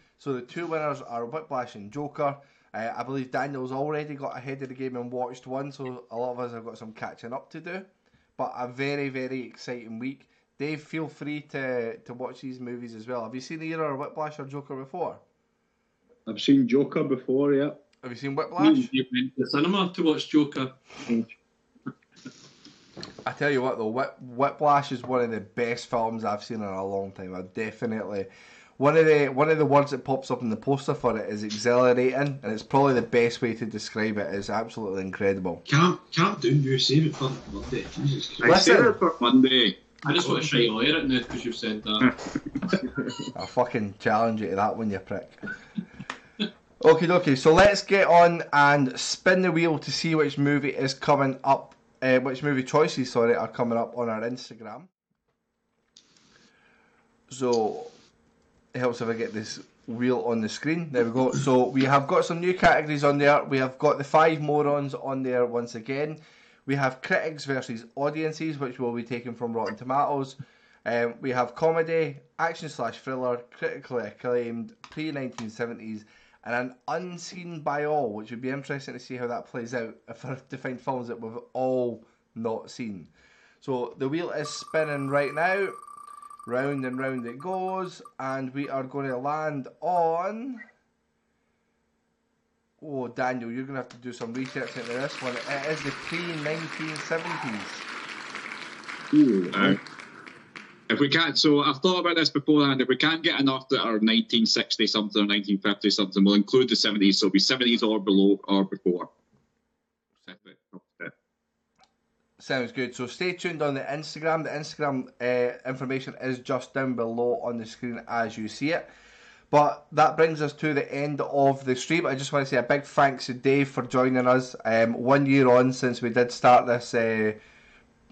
So the two winners are Whiplash and Joker. Uh, I believe Daniel's already got ahead of the game and watched one, so a lot of us have got some catching up to do. But a very, very exciting week. Dave, feel free to, to watch these movies as well. Have you seen either Whiplash or Joker before? I've seen Joker before, yeah. Have you seen Whiplash? and Dave went to the cinema to watch Joker. I tell you what though, Whip, Whiplash is one of the best films I've seen in a long time. I definitely one of the one of the words that pops up in the poster for it is exhilarating, and it's probably the best way to describe it. It's absolutely incredible. Can't can't down. You save it for Monday. Jesus Christ. I said it for Monday. I just want to try lawyer it now because you've said that. I fucking challenge you to that one, you prick. Okay, okay. So let's get on and spin the wheel to see which movie is coming up. Uh, which movie choices, sorry, are coming up on our Instagram. So it helps if I get this wheel on the screen. There we go. So we have got some new categories on there. We have got the five morons on there once again. We have critics versus audiences, which will be taken from Rotten Tomatoes. Um, we have comedy, action slash thriller, critically acclaimed, pre 1970s, and an unseen by all, which would be interesting to see how that plays out if I to find films that we've all not seen. So the wheel is spinning right now. Round and round it goes, and we are going to land on. Oh, Daniel, you're going to have to do some research into this one. It is the pre 1970s. Uh, if we can't, so I've thought about this beforehand. If we can't get enough that are 1960 something or 1950 something, we'll include the 70s. So it'll be 70s or below or before. Sounds good. So stay tuned on the Instagram. The Instagram uh, information is just down below on the screen as you see it. But that brings us to the end of the stream. I just want to say a big thanks to Dave for joining us. Um, one year on since we did start this uh,